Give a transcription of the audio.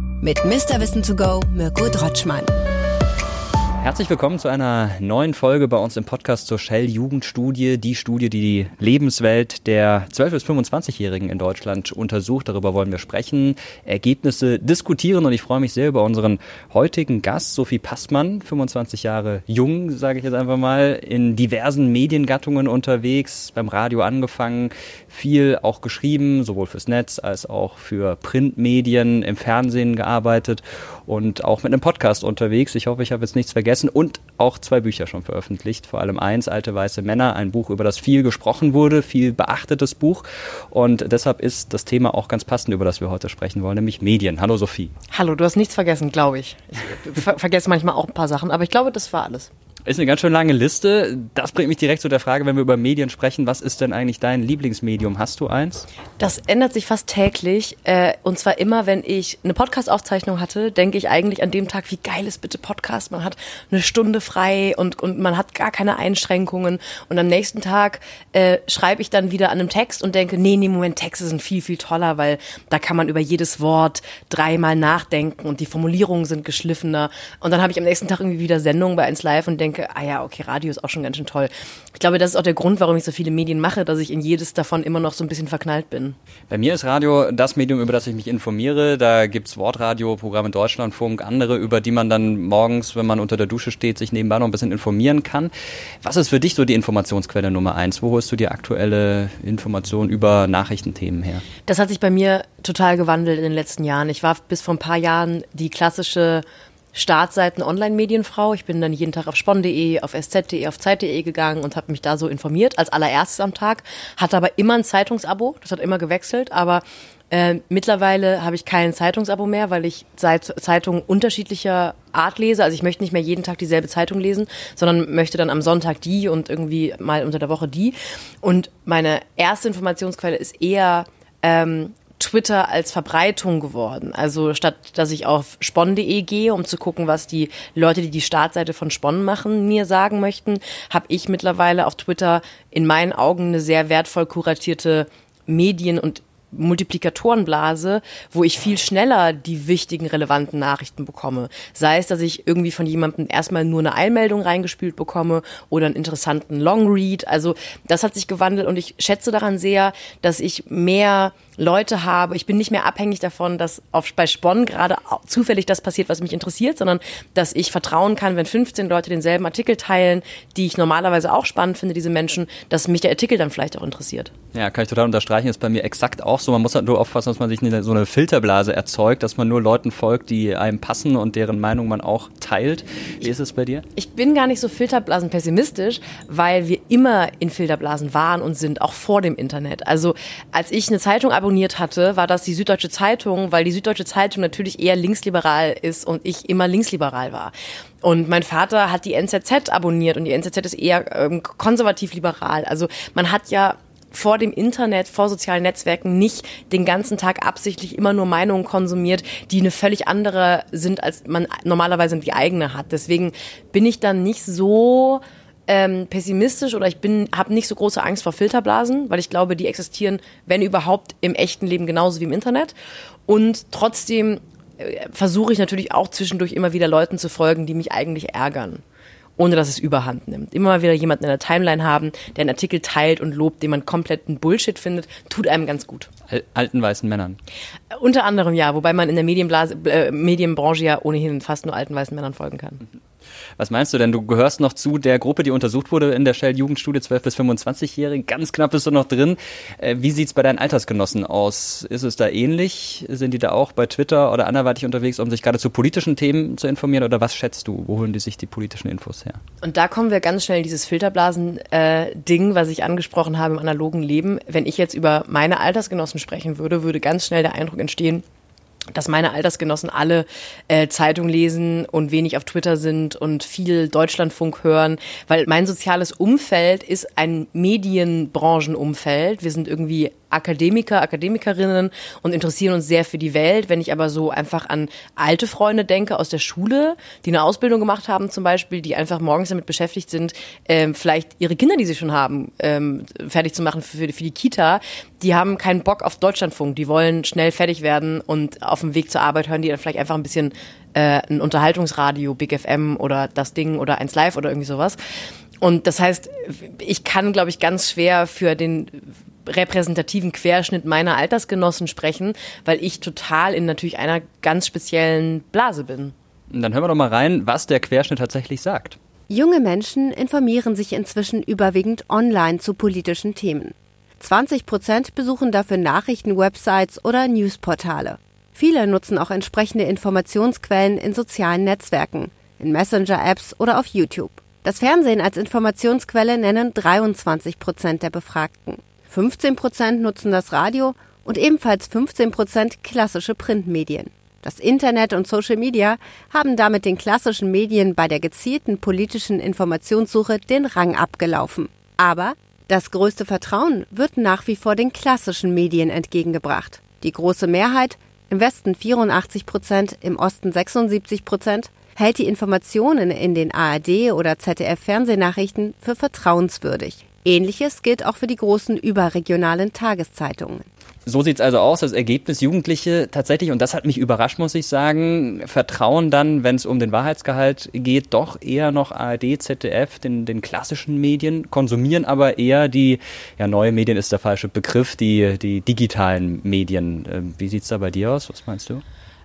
Mit Mr. Wissen to go, Mirko Drotschmann. Herzlich willkommen zu einer neuen Folge bei uns im Podcast zur Shell Jugendstudie, die Studie, die die Lebenswelt der 12- bis 25-Jährigen in Deutschland untersucht. Darüber wollen wir sprechen, Ergebnisse diskutieren und ich freue mich sehr über unseren heutigen Gast, Sophie Passmann, 25 Jahre jung, sage ich jetzt einfach mal, in diversen Mediengattungen unterwegs, beim Radio angefangen, viel auch geschrieben, sowohl fürs Netz als auch für Printmedien, im Fernsehen gearbeitet und auch mit einem Podcast unterwegs. Ich hoffe, ich habe jetzt nichts vergessen und auch zwei Bücher schon veröffentlicht. Vor allem eins, Alte Weiße Männer, ein Buch, über das viel gesprochen wurde, viel beachtetes Buch. Und deshalb ist das Thema auch ganz passend, über das wir heute sprechen wollen, nämlich Medien. Hallo Sophie. Hallo, du hast nichts vergessen, glaube ich. Ich ver vergesse manchmal auch ein paar Sachen, aber ich glaube, das war alles. Ist eine ganz schön lange Liste. Das bringt mich direkt zu der Frage, wenn wir über Medien sprechen, was ist denn eigentlich dein Lieblingsmedium? Hast du eins? Das ändert sich fast täglich. Äh, und zwar immer, wenn ich eine Podcast-Aufzeichnung hatte, denke ich eigentlich an dem Tag, wie geil ist bitte Podcast. Man hat eine Stunde frei und, und man hat gar keine Einschränkungen. Und am nächsten Tag äh, schreibe ich dann wieder an einem Text und denke, nee, nee, Moment, Texte sind viel, viel toller, weil da kann man über jedes Wort dreimal nachdenken und die Formulierungen sind geschliffener. Und dann habe ich am nächsten Tag irgendwie wieder Sendung bei 1 Live und denke, denke, ah ja, okay, Radio ist auch schon ganz schön toll. Ich glaube, das ist auch der Grund, warum ich so viele Medien mache, dass ich in jedes davon immer noch so ein bisschen verknallt bin. Bei mir ist Radio das Medium, über das ich mich informiere. Da gibt es Wortradio, Programme Deutschlandfunk, andere, über die man dann morgens, wenn man unter der Dusche steht, sich nebenbei noch ein bisschen informieren kann. Was ist für dich so die Informationsquelle Nummer eins? Wo holst du dir aktuelle Informationen über Nachrichtenthemen her? Das hat sich bei mir total gewandelt in den letzten Jahren. Ich war bis vor ein paar Jahren die klassische Startseiten Online-Medienfrau. Ich bin dann jeden Tag auf spon.de, auf sz.de, auf zeit.de gegangen und habe mich da so informiert, als allererstes am Tag. Hatte aber immer ein Zeitungsabo, das hat immer gewechselt, aber äh, mittlerweile habe ich kein Zeitungsabo mehr, weil ich Zeitungen unterschiedlicher Art lese. Also ich möchte nicht mehr jeden Tag dieselbe Zeitung lesen, sondern möchte dann am Sonntag die und irgendwie mal unter der Woche die. Und meine erste Informationsquelle ist eher ähm, Twitter als Verbreitung geworden. Also statt dass ich auf spon.de gehe, um zu gucken, was die Leute, die die Startseite von Spon machen, mir sagen möchten, habe ich mittlerweile auf Twitter in meinen Augen eine sehr wertvoll kuratierte Medien- und Multiplikatorenblase, wo ich viel schneller die wichtigen, relevanten Nachrichten bekomme. Sei es, dass ich irgendwie von jemandem erstmal nur eine Einmeldung reingespült bekomme oder einen interessanten Longread. Also das hat sich gewandelt und ich schätze daran sehr, dass ich mehr Leute habe. Ich bin nicht mehr abhängig davon, dass auf, bei Spon gerade zufällig das passiert, was mich interessiert, sondern dass ich vertrauen kann, wenn 15 Leute denselben Artikel teilen, die ich normalerweise auch spannend finde, diese Menschen, dass mich der Artikel dann vielleicht auch interessiert. Ja, kann ich total unterstreichen. Ist bei mir exakt auch so. Man muss halt nur aufpassen, dass man sich so eine Filterblase erzeugt, dass man nur Leuten folgt, die einem passen und deren Meinung man auch teilt. Wie ist es bei dir? Ich bin gar nicht so Filterblasen pessimistisch, weil wir immer in Filterblasen waren und sind, auch vor dem Internet. Also als ich eine Zeitung abonniert hatte, war das die Süddeutsche Zeitung, weil die Süddeutsche Zeitung natürlich eher linksliberal ist und ich immer linksliberal war. Und mein Vater hat die NZZ abonniert und die NZZ ist eher ähm, konservativ-liberal. Also man hat ja vor dem Internet, vor sozialen Netzwerken nicht den ganzen Tag absichtlich immer nur Meinungen konsumiert, die eine völlig andere sind, als man normalerweise die eigene hat. Deswegen bin ich dann nicht so ähm, pessimistisch oder ich bin habe nicht so große Angst vor Filterblasen, weil ich glaube, die existieren, wenn überhaupt, im echten Leben genauso wie im Internet. Und trotzdem äh, versuche ich natürlich auch zwischendurch immer wieder Leuten zu folgen, die mich eigentlich ärgern ohne dass es überhand nimmt. Immer mal wieder jemanden in der Timeline haben, der einen Artikel teilt und lobt, den man kompletten Bullshit findet, tut einem ganz gut. Alten weißen Männern. Unter anderem ja, wobei man in der Medienblase, äh, Medienbranche ja ohnehin fast nur alten weißen Männern folgen kann. Mhm. Was meinst du denn? Du gehörst noch zu der Gruppe, die untersucht wurde in der Shell-Jugendstudie 12- bis 25-Jährigen. Ganz knapp bist du noch drin. Äh, wie sieht's bei deinen Altersgenossen aus? Ist es da ähnlich? Sind die da auch bei Twitter oder anderweitig unterwegs, um sich gerade zu politischen Themen zu informieren? Oder was schätzt du? Wo holen die sich die politischen Infos her? Und da kommen wir ganz schnell in dieses Filterblasen-Ding, was ich angesprochen habe im analogen Leben. Wenn ich jetzt über meine Altersgenossen sprechen würde, würde ganz schnell der Eindruck entstehen, dass meine Altersgenossen alle äh, Zeitung lesen und wenig auf Twitter sind und viel Deutschlandfunk hören, weil mein soziales Umfeld ist ein Medienbranchenumfeld. Wir sind irgendwie Akademiker, Akademikerinnen und interessieren uns sehr für die Welt. Wenn ich aber so einfach an alte Freunde denke aus der Schule, die eine Ausbildung gemacht haben zum Beispiel, die einfach morgens damit beschäftigt sind, ähm, vielleicht ihre Kinder, die sie schon haben, ähm, fertig zu machen für, für die Kita, die haben keinen Bock auf Deutschlandfunk. Die wollen schnell fertig werden und auf dem Weg zur Arbeit hören die dann vielleicht einfach ein bisschen äh, ein Unterhaltungsradio, Big FM oder das Ding oder eins Live oder irgendwie sowas. Und das heißt, ich kann, glaube ich, ganz schwer für den repräsentativen Querschnitt meiner Altersgenossen sprechen, weil ich total in natürlich einer ganz speziellen Blase bin. Dann hören wir doch mal rein, was der Querschnitt tatsächlich sagt. Junge Menschen informieren sich inzwischen überwiegend online zu politischen Themen. 20 Prozent besuchen dafür Nachrichtenwebsites oder Newsportale. Viele nutzen auch entsprechende Informationsquellen in sozialen Netzwerken, in Messenger-Apps oder auf YouTube. Das Fernsehen als Informationsquelle nennen 23 Prozent der Befragten. 15 Prozent nutzen das Radio und ebenfalls 15 Prozent klassische Printmedien. Das Internet und Social Media haben damit den klassischen Medien bei der gezielten politischen Informationssuche den Rang abgelaufen. Aber das größte Vertrauen wird nach wie vor den klassischen Medien entgegengebracht. Die große Mehrheit, im Westen 84 Prozent, im Osten 76 Prozent, hält die Informationen in den ARD oder ZDF Fernsehnachrichten für vertrauenswürdig. Ähnliches gilt auch für die großen überregionalen Tageszeitungen. So sieht es also aus, das Ergebnis Jugendliche tatsächlich, und das hat mich überrascht, muss ich sagen, vertrauen dann, wenn es um den Wahrheitsgehalt geht, doch eher noch ARD, ZDF, den, den klassischen Medien, konsumieren aber eher die, ja, neue Medien ist der falsche Begriff, die, die digitalen Medien. Ähm, wie sieht es da bei dir aus? Was meinst du?